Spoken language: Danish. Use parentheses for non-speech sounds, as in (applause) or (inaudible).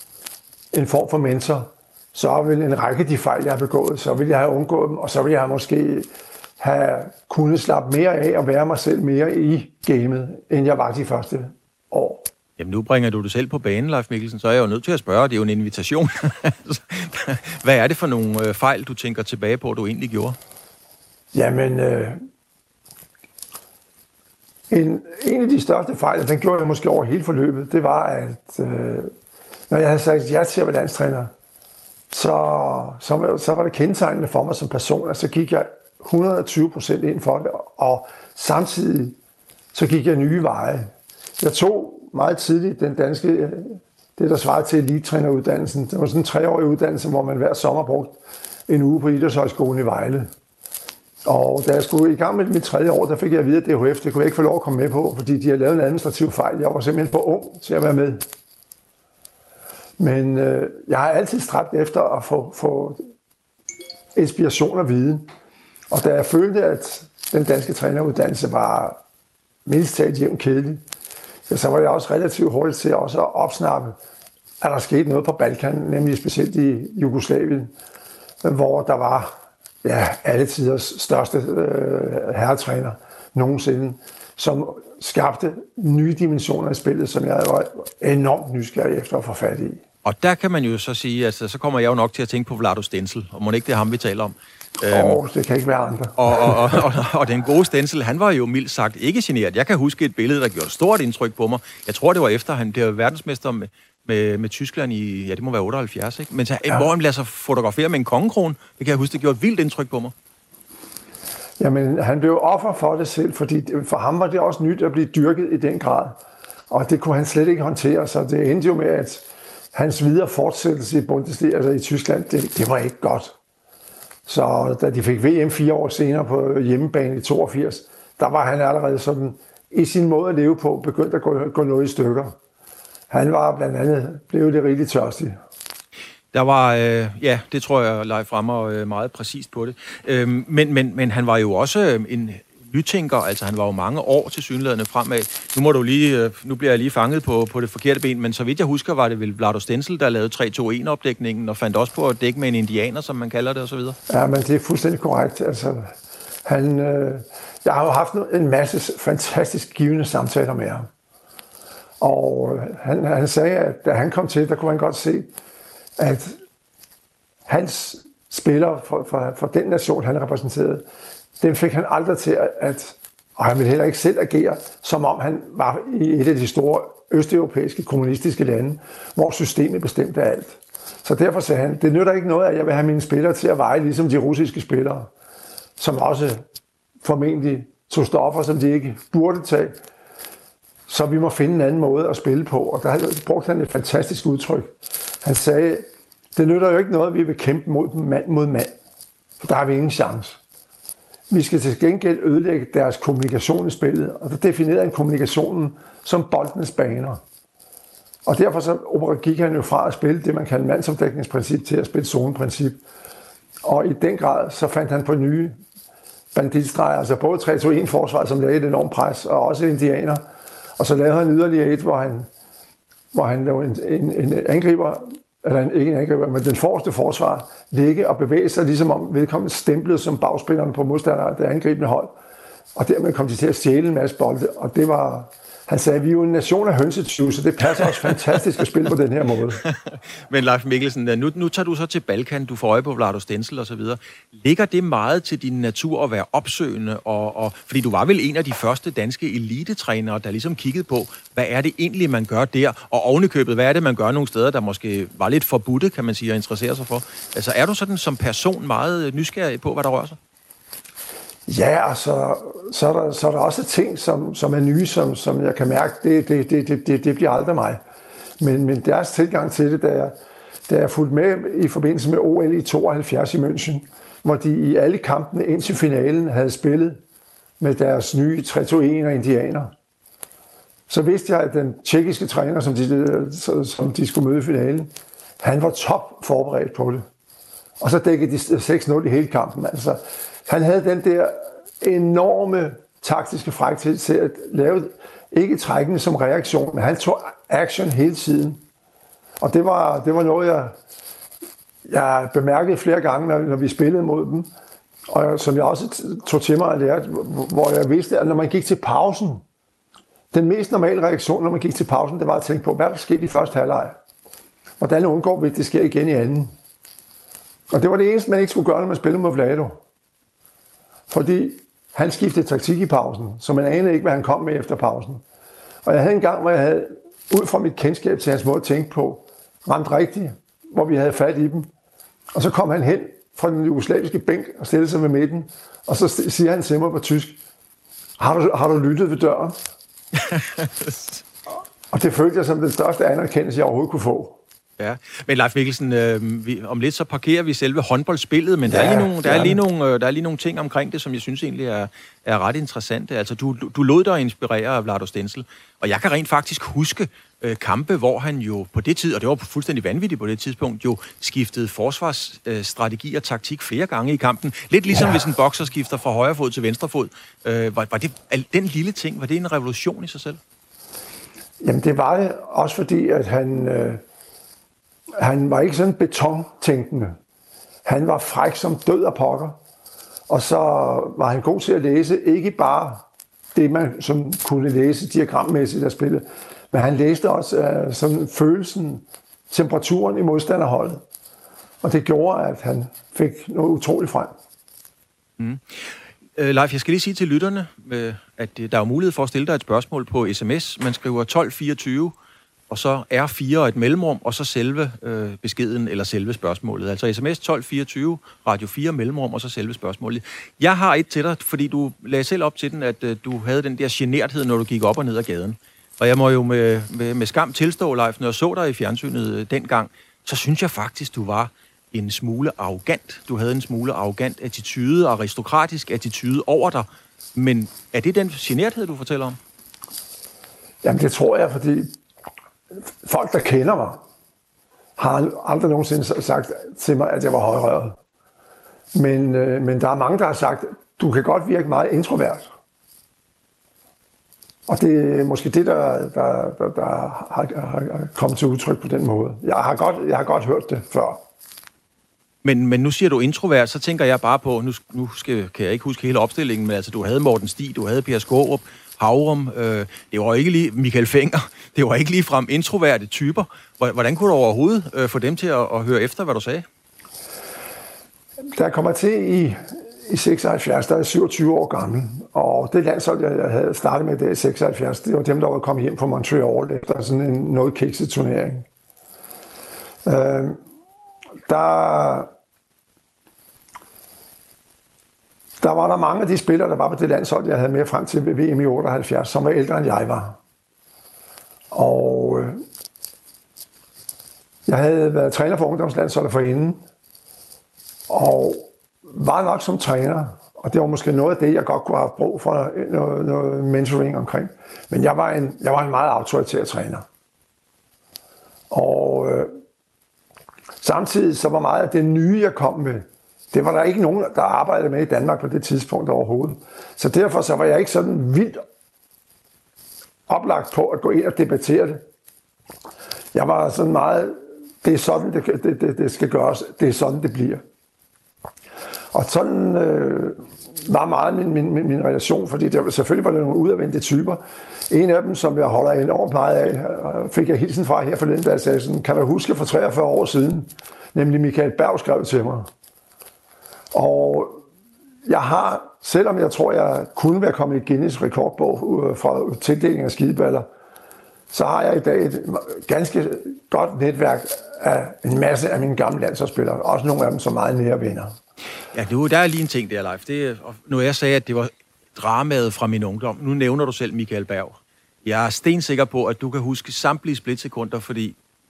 en form for mentor, så vil en række af de fejl, jeg har begået, så vil jeg have undgået dem, og så vil jeg have måske have kunnet slappe mere af og være mig selv mere i gamet, end jeg var de første. Jamen nu bringer du det selv på banen, Leif Mikkelsen, så er jeg jo nødt til at spørge, det er jo en invitation. (laughs) Hvad er det for nogle øh, fejl, du tænker tilbage på, du egentlig gjorde? Jamen, øh, en, en af de største fejl, den gjorde jeg måske over hele forløbet, det var, at øh, når jeg havde sagt ja til at være landstræner, så, så, så var det kendetegnende for mig som person, at så gik jeg 120 procent ind for det, og samtidig så gik jeg nye veje. jeg tog meget tidligt den danske, det der svarer til elitetræneruddannelsen. Det var sådan en treårig uddannelse, hvor man hver sommer brugte en uge på Idrætshøjskolen i Vejle. Og da jeg skulle i gang med mit tredje år, der fik jeg at vide, at DHF, det kunne jeg ikke få lov at komme med på, fordi de havde lavet en administrativ fejl. Jeg var simpelthen for ung til at være med. Men øh, jeg har altid stræbt efter at få, få inspiration og viden. Og da jeg følte, at den danske træneruddannelse var mindst talt jævnt kedelig, så var jeg også relativt hurtigt til også at opsnappe, at der skete noget på Balkan, nemlig specielt i Jugoslavien, hvor der var ja, alle tiders største øh, herretræner nogensinde, som skabte nye dimensioner i spillet, som jeg var enormt nysgerrig efter at få fat i. Og der kan man jo så sige, altså så kommer jeg jo nok til at tænke på Vlado Stensel, og må ikke det er ham, vi taler om. Åh, oh, det kan ikke være andre. (laughs) og, og, og, og, og den gode Stensel, han var jo mildt sagt ikke generet. Jeg kan huske et billede, der gjorde stort indtryk på mig. Jeg tror, det var efter, han blev verdensmester med, med, med Tyskland i, ja, det må være 78, ikke? Men så, ja. hvor han lader sig fotografere med en kongekron, det kan jeg huske, det gjorde et vildt indtryk på mig. Jamen, han blev offer for det selv, fordi for ham var det også nyt at blive dyrket i den grad. Og det kunne han slet ikke håndtere, så det endte jo med, at hans videre fortsættelse i Bundesliga, altså i Tyskland, det, det var ikke godt. Så da de fik VM fire år senere på hjemmebane i 82, der var han allerede sådan i sin måde at leve på begyndt at gå, gå noget i stykker. Han var blandt andet blev det rigtig tørstig. Der var, øh, ja, det tror jeg, Leif Rammer øh, meget præcist på det. Øh, men, men, men han var jo også øh, en nytænker, altså han var jo mange år til synlædende fremad. Nu, må du lige, øh, nu bliver jeg lige fanget på, på det forkerte ben, men så vidt jeg husker, var det vel Vlado Stensel, der lavede 3-2-1-opdækningen, og fandt også på at dække med en indianer, som man kalder det, osv. Ja, men det er fuldstændig korrekt. Altså, han, øh, jeg har jo haft en masse fantastisk givende samtaler med ham. Og øh, han, han sagde, at da han kom til, der kunne han godt se, at hans spillere for, for, for den nation, han repræsenterede, den fik han aldrig til at, at og han ville heller ikke selv agere, som om han var i et af de store østeuropæiske kommunistiske lande, hvor systemet bestemte alt. Så derfor sagde han, det nytter ikke noget, at jeg vil have mine spillere til at veje ligesom de russiske spillere, som også formentlig tog stoffer, som de ikke burde tage. Så vi må finde en anden måde at spille på. Og der brugte han et fantastisk udtryk. Han sagde, det nytter jo ikke noget, at vi vil kæmpe mod mand mod mand. For der har vi ingen chance. Vi skal til gengæld ødelægge deres kommunikation i spillet, og der definerede han kommunikationen som boldenes baner. Og derfor så gik han jo fra at spille det, man kalder mandsomdækningsprincip, til at spille zoneprincip. Og i den grad så fandt han på nye banditstreger, altså både 3-2-1 forsvar, som lavede et enormt pres, og også indianer. Og så lavede han yderligere et, hvor han, hvor han lavede en, en, en angriber, eller en, ikke en angriber, men den forreste forsvar, ligge og bevæge sig, ligesom om vedkommende stemplede som bagspilleren på modstanderen, det angribende hold. Og dermed kom de til at stjæle en masse bolde, og det var, han sagde, vi er jo en nation af hønsetyve, så det passer også fantastisk at spille på den her måde. (laughs) Men Leif Mikkelsen, nu, nu tager du så til Balkan, du får øje på Vlado Stensel og så videre. Ligger det meget til din natur at være opsøgende? Og, og, fordi du var vel en af de første danske elitetrænere, der ligesom kiggede på, hvad er det egentlig, man gør der? Og ovenikøbet, hvad er det, man gør nogle steder, der måske var lidt forbudte, kan man sige, at interessere sig for? Altså er du sådan som person meget nysgerrig på, hvad der rører sig? Ja, så så er der, så er der også ting, som, som er nye, som, som jeg kan mærke, det, det, det, det, det bliver aldrig mig. Men, men deres tilgang til det, da jeg, da jeg fulgte med i forbindelse med OL i 72 i München, hvor de i alle kampene indtil finalen havde spillet med deres nye 3 2 indianer, så vidste jeg, at den tjekkiske træner, som de, som de skulle møde i finalen, han var top forberedt på det. Og så dækkede de 6-0 i hele kampen. Altså, han havde den der enorme taktiske frækthed til at lave, ikke trækkende som reaktion, men han tog action hele tiden. Og det var, det var noget, jeg, jeg bemærkede flere gange, når, når vi spillede mod dem, og som jeg også tog til mig at lære, hvor jeg vidste, at når man gik til pausen, den mest normale reaktion, når man gik til pausen, det var at tænke på, hvad der skete i første halvleg. Hvordan undgår vi, at det sker igen i anden? Og det var det eneste, man ikke skulle gøre, når man spillede mod Vlado. Fordi han skiftede taktik i pausen, så man anede ikke, hvad han kom med efter pausen. Og jeg havde en gang, hvor jeg havde, ud fra mit kendskab til hans måde at tænke på, ramt rigtigt, hvor vi havde fat i dem. Og så kom han hen fra den jugoslaviske bænk og stillede sig ved midten, og så siger han til mig på tysk, har du, har du lyttet ved døren? (laughs) Og det følte jeg som den største anerkendelse, jeg overhovedet kunne få. Ja, men Leif Mikkelsen, øh, vi, om lidt så parkerer vi selve håndboldspillet, men ja, der, er lige nogle, der, er lige nogle, øh, der er lige nogle ting omkring det, som jeg synes egentlig er, er ret interessante. Altså, du, du lod dig inspirere af Vlado Stensel, og jeg kan rent faktisk huske øh, kampe, hvor han jo på det tid, og det var fuldstændig vanvittigt på det tidspunkt, jo skiftede forsvarsstrategi og taktik flere gange i kampen. Lidt ligesom ja. hvis en bokser skifter fra højre fod til venstre fod. Øh, var, var det, den lille ting, var det en revolution i sig selv? Jamen, det var det også fordi, at han... Øh han var ikke sådan betontænkende. Han var fræk som død og pokker. Og så var han god til at læse, ikke bare det, man som kunne læse diagrammæssigt af spillet, men han læste også uh, sådan følelsen, temperaturen i modstanderholdet. Og det gjorde, at han fik noget utroligt frem. Mm. Uh, Leif, jeg skal lige sige til lytterne, uh, at der er mulighed for at stille dig et spørgsmål på sms. Man skriver 1224 og så R4 og et mellemrum, og så selve øh, beskeden eller selve spørgsmålet. Altså sms 1224, radio 4 mellemrum, og så selve spørgsmålet. Jeg har et til dig, fordi du lagde selv op til den, at øh, du havde den der generthed, når du gik op og ned ad gaden. Og jeg må jo med, med, med skam tilstå, Leif, når jeg så dig i fjernsynet øh, dengang, så synes jeg faktisk, du var en smule arrogant. Du havde en smule arrogant attitude, aristokratisk attitude over dig. Men er det den generthed, du fortæller om? Jamen det tror jeg, fordi folk, der kender mig, har aldrig nogensinde sagt til mig, at jeg var højrøret. Men, øh, men der er mange, der har sagt, du kan godt virke meget introvert. Og det er måske det, der, der, der, der har, har kommet til udtryk på den måde. Jeg har godt, jeg har godt hørt det før. Men, men nu siger du introvert, så tænker jeg bare på, nu, nu skal, kan jeg ikke huske hele opstillingen, men altså, du havde Morten Stig, du havde Per Skårup, Havrum, øh, det var ikke lige Michael Fenger, (laughs) det var ikke lige frem introverte typer. Hvordan kunne du overhovedet øh, få dem til at, at høre efter, hvad du sagde? Der kommer til i, i 76, der er 27 år gammel, og det landshold, jeg havde startet med der i 76, det var dem, der var kommet hjem fra Montreal efter sådan en noget kikset turnering. Øh, der der var der mange af de spillere, der var på det landshold, jeg havde med frem til VM i 78, som var ældre end jeg var. Og øh, jeg havde været træner for ungdomslandsholdet forinden, og var nok som træner, og det var måske noget af det, jeg godt kunne have brug for øh, noget, noget mentoring omkring. Men jeg var en, jeg var en meget autoritær træner. Og øh, samtidig så var meget af det nye, jeg kom med, det var der ikke nogen, der arbejdede med i Danmark på det tidspunkt overhovedet. Så derfor så var jeg ikke sådan vildt oplagt på at gå ind og debattere det. Jeg var sådan meget, det er sådan, det, det, det, det skal gøres, det er sådan, det bliver. Og sådan øh, var meget min, min, min, min relation, fordi der, selvfølgelig var der nogle udadvendte typer. En af dem, som jeg holder enormt meget af, øh, fik jeg hilsen fra her forleden, da jeg sagde sådan, kan du huske for 43 år siden, nemlig Michael Berg skrev til mig. Og jeg har, selvom jeg tror, jeg kunne være kommet i Guinness rekordbog øh, fra tildeling af skideballer, så har jeg i dag et ganske godt netværk af en masse af mine gamle landsholdsspillere. Også nogle af dem som meget nære venner. Ja, nu der er lige en ting der, Leif. Det, nu jeg sagde, at det var dramaet fra min ungdom. Nu nævner du selv Michael Berg. Jeg er stensikker på, at du kan huske samtlige splitsekunder, fordi